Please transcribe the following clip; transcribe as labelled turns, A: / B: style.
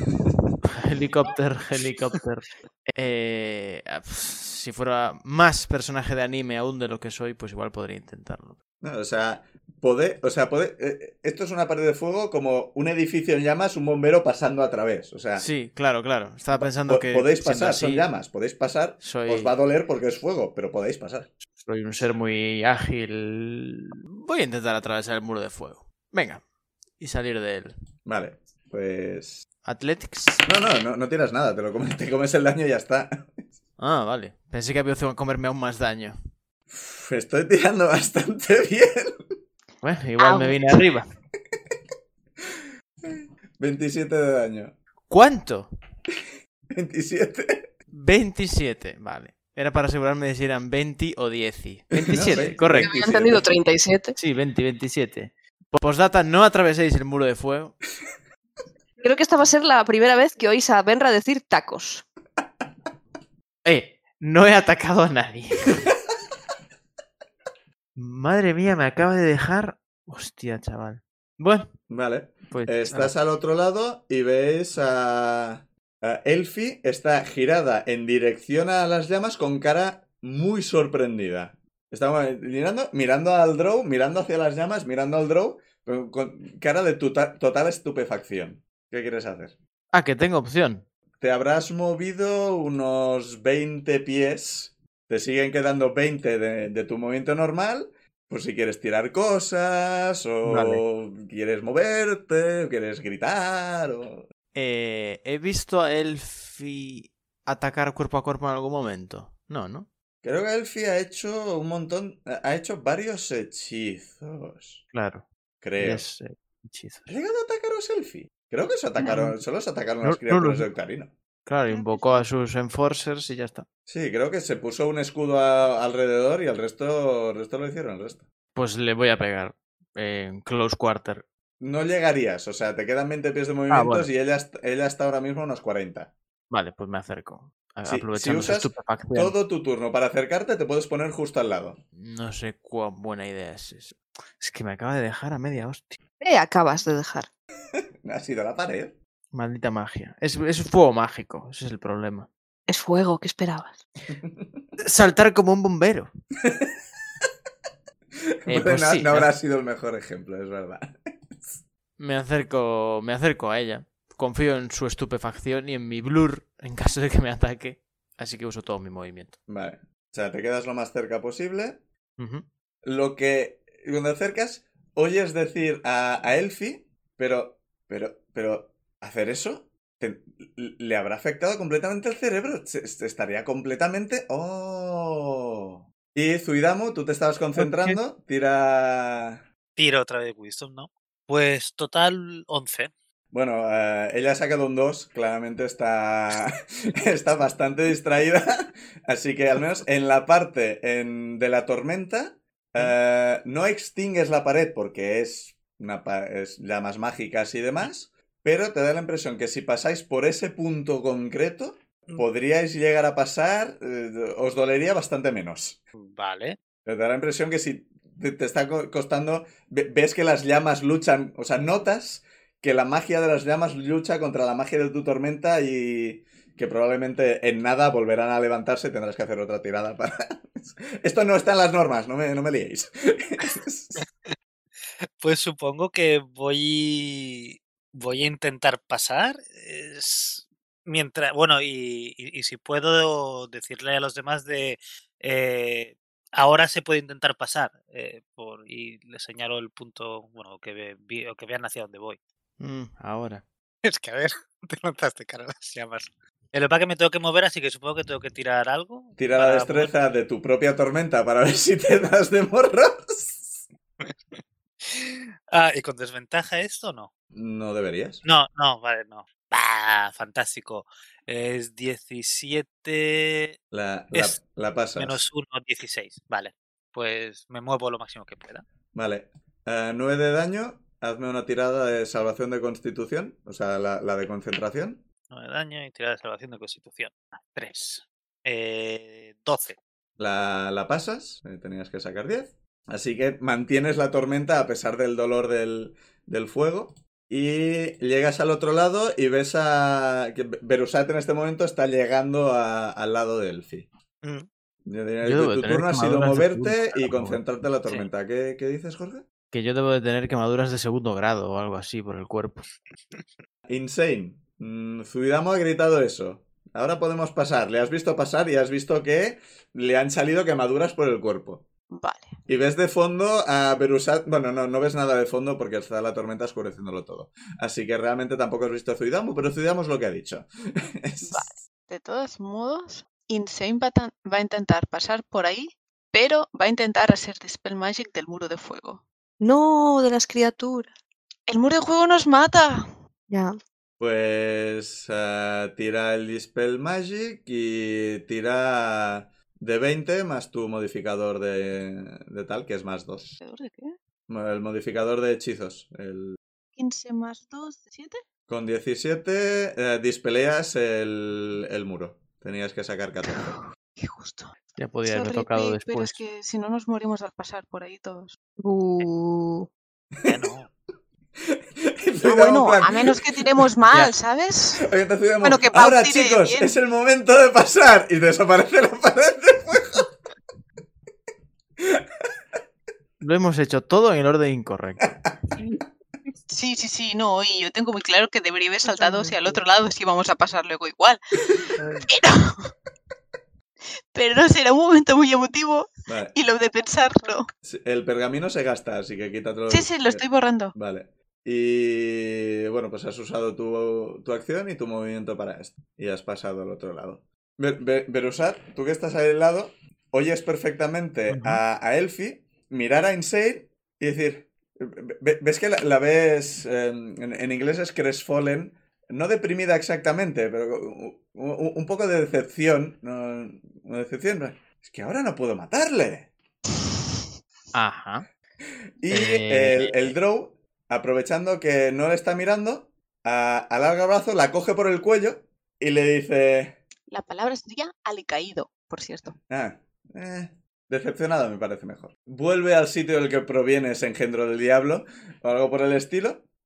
A: Helicóptero, helicóptero. Eh, ah, pf, si fuera más personaje de anime aún de lo que soy, pues igual podría intentarlo.
B: No, o sea, pode, o sea pode- eh, esto es una pared de fuego como un edificio en llamas, un bombero pasando a través. O sea,
A: Sí, claro, claro. Estaba pensando
B: po-
A: que.
B: podéis
A: siendo
B: pasar, son
A: así,
B: llamas, podéis pasar.
A: Soy,
B: Os va a doler porque es fuego, pero podéis pasar.
A: soy un ser muy ágil. Voy a intentar atravesar el muro de fuego. Venga. Y salir de él.
B: Vale, pues...
A: Athletics.
B: No, no, no, no tiras nada, te, lo comes, te comes el daño y ya está.
A: Ah, vale. Pensé que había opción a comerme aún más daño.
B: Uf, Estoy tirando bastante bien.
A: Bueno, igual me
C: Ouch.
A: vine arriba.
B: 27 de daño.
A: ¿Cuánto?
B: 27.
A: 27. Vale. Era para asegurarme de si eran 20 o 10.
B: No,
A: 27,
B: veinte.
A: correcto.
D: Había
B: 27.
D: entendido 37.
A: Sí, 20, 27. Postdata, no atraveséis el muro de fuego.
D: Creo que esta va a ser la primera vez que oís a Benra decir tacos.
A: Eh, no he atacado a nadie. Madre mía, me acaba de dejar. Hostia, chaval. Bueno,
B: Vale.
A: pues.
B: Estás al otro lado y ves a... a Elfie está girada en dirección a las llamas con cara muy sorprendida. Estaba mirando, mirando al Drow, mirando hacia las llamas, mirando al Drow, pero con cara de tuta- total estupefacción. ¿Qué quieres hacer?
A: Ah, que tengo opción.
B: Te habrás movido unos 20 pies. Te siguen quedando 20 de, de tu movimiento normal. Pues si quieres tirar cosas, o quieres moverte, o quieres gritar, o...
A: Eh, ¿He visto a Elfi atacar cuerpo a cuerpo en algún momento? No, ¿no?
B: Creo que Elfi ha hecho un montón... Ha hecho varios hechizos,
A: Claro.
B: creo.
A: Es, eh, hechizo.
B: ¿Ha llegado a atacar a Selfie? Creo que se atacaron, solo se atacaron
A: No,
B: las
A: no
B: criaturas
A: lo sé.
B: de Ocarina.
A: Claro, invocó a sus enforcers y ya está.
B: Sí, creo que se puso un escudo a- alrededor y al resto, el resto lo hicieron, el resto.
A: Pues le voy a pegar en close quarter.
B: No llegarías, o sea, te quedan 20 pies de movimientos
A: Ah, bueno.
B: y ella, est- ella está ahora mismo a unos 40.
A: Vale, pues me acerco. A-
B: Sí, si
A: Aprovechando su
B: usas
A: estupefacción.
B: Todo tu turno para acercarte te puedes poner justo al lado.
A: No sé cuán buena idea es esa. Es que me acaba de dejar a media hostia.
D: Eh, acabas de dejar.
B: Ha sido la pared.
A: Maldita magia. Es, es fuego mágico, ese es el problema.
D: Es fuego, ¿qué esperabas?
A: Saltar como un bombero. Eh,
B: Bueno,
A: pues
B: no,
A: sí,
B: no
A: ya-
B: habrá sido el mejor ejemplo, es verdad.
A: Me acerco, me acerco a ella. Confío en su estupefacción y en mi blur en caso de que me ataque. Así que uso todo mi movimiento.
B: Vale. O sea, te quedas lo más cerca posible.
A: Ujú.
B: lo que cuando acercas oyes decir a, a Elfi, pero, pero, pero, hacer eso te- le habrá afectado completamente el cerebro. Se- se estaría completamente. ¡Oh! Y Zuidamu, tú te estabas concentrando, tira.
E: Tiro otra vez Wisdom, ¿no? Pues total 11.
B: Bueno, eh, ella ha sacado un 2, claramente está, está bastante distraída, así que al menos en la parte en- de la tormenta eh, no extingues la pared porque es, una, pa- es llamas mágicas y demás, pero te da la impresión que si pasáis por ese punto concreto, podríais llegar a pasar, eh, os dolería bastante menos.
E: Vale.
B: Te da la impresión que si te, te está co- costando, ve- ves que las llamas luchan, o sea, notas que la magia de las llamas lucha contra la magia de tu tormenta y que probablemente en nada volverán a levantarse y tendrás que hacer otra tirada para... Esto no está en las normas, no me, no me liéis.
E: Pues supongo que voy. Voy a intentar pasar. es- mientras. Bueno, y, y- y si puedo decirle a los demás de. eh, ahora se puede intentar pasar. eh, por, y le señalo el punto. Bueno, que, ve- vi- o que vean hacia dónde voy.
A: Mm, ahora.
E: Es que a ver, te lanzaste cara a las llamas. El que pasa es que me tengo que mover, así que supongo que tengo que tirar algo.
B: Tira la
E: para
B: destreza de tu propia tormenta para ver si te das de morros.
E: mover. Ah, ¿y con desventaja esto o no?
B: No deberías.
E: No, no, vale, no. ¡Bah! Fantástico. Es 17
B: La, la-
E: Es-
B: la pasas.
E: menos 1, 16. Vale. Pues me muevo lo máximo que pueda.
B: Vale. Eh, 9 de daño. Hazme una tirada de salvación de constitución. O sea, la, la de concentración.
E: 9 daño y tirada de salvación de constitución. 3. Eh, 12.
B: La, la pasas. eh, tenías que sacar 10. Así que mantienes la tormenta a pesar del dolor del, del fuego. Y llegas al otro lado y ves a. que Be- Berusat en este momento está llegando a- al lado de Elfi.
E: Mm.
B: Yo diría
A: Yo debo
B: que tu
A: tener
B: turno ha sido
A: quemaduras de
B: moverte
A: punta,
B: y
A: ¿no?
B: concentrarte en la
A: Sí.
B: tormenta. ¿Qué, ¿Qué dices, Jorge?
A: Que yo debo de tener quemaduras de segundo grado o algo así por el cuerpo.
B: Insane. Mm, Zuidamo ha gritado eso. Ahora podemos pasar. Le has visto pasar y has visto que le han salido quemaduras por el cuerpo.
C: Vale.
B: Y ves de fondo a Berusat. Bueno, no, no ves nada de fondo porque está la tormenta oscureciéndolo todo. Así que realmente tampoco has visto a Zuidamo, pero Zuidamo es lo que ha dicho. Es-
C: De todos modos, Insane va, tan- va a intentar pasar por ahí, pero va a intentar hacer Dispel Magic del muro de fuego.
D: No, de las criaturas.
C: ¡El muro de fuego nos mata!
D: Ya.
B: Pues eh, tira el Dispel Magic y tira de 20 más tu modificador de, de tal, que es más 2.
C: ¿Alrededor de qué?
B: El modificador de hechizos, el
C: 15 más 2, 7.
B: Con 17 eh, dispeleas el, el muro. Tenías que sacar 14.
C: Qué justo.
A: Ya podía haberme
C: Sorry,
A: tocado
C: Pig, Pero
A: después.
C: es que si no nos morimos al pasar por ahí todos.
D: Bu.
E: Ya no.
C: Ah, bueno, a menos que tiremos mal,
A: Ya.
C: ¿sabes?
B: bueno,
C: Bueno, que Pau
B: Ahora,
C: tire
B: chicos,
C: bien".
B: es el momento de pasar. Y desaparece la pared de fuego.
A: Lo hemos hecho todo en el orden incorrecto.
C: Sí, sí, sí, no, y yo tengo muy claro que debería haber saltado hacia el otro lado si vamos a pasar luego igual. Pero, pero no será un momento muy emotivo
B: Vale.
C: y lo de pensarlo.
B: Sí, El pergamino se gasta, así que quítatelo.
C: Sí, sí, lo estoy borrando.
B: Vale. Y bueno, pues has usado tu, tu acción y tu movimiento para esto. Y has pasado al otro lado. Ber- Ber- Berusat, tú que estás al lado, oyes perfectamente a, a Elfi mirar a Insane y decir, ve- ve- ves que la, la ves, eh, en, en inglés es crestfallen, no deprimida exactamente, pero u- u- un poco de decepción. ¿no? Una decepción. Es que ahora no puedo matarle.
A: Ajá.
B: Y
A: Eh.
B: el, el Drow, aprovechando que no le está mirando, a, a largo brazo la coge por el cuello y le dice...
C: La palabra sería alicaído, por cierto.
B: Ah, eh, decepcionado me parece mejor. Vuelve al sitio del que provienes, engendro del diablo, o algo por el estilo.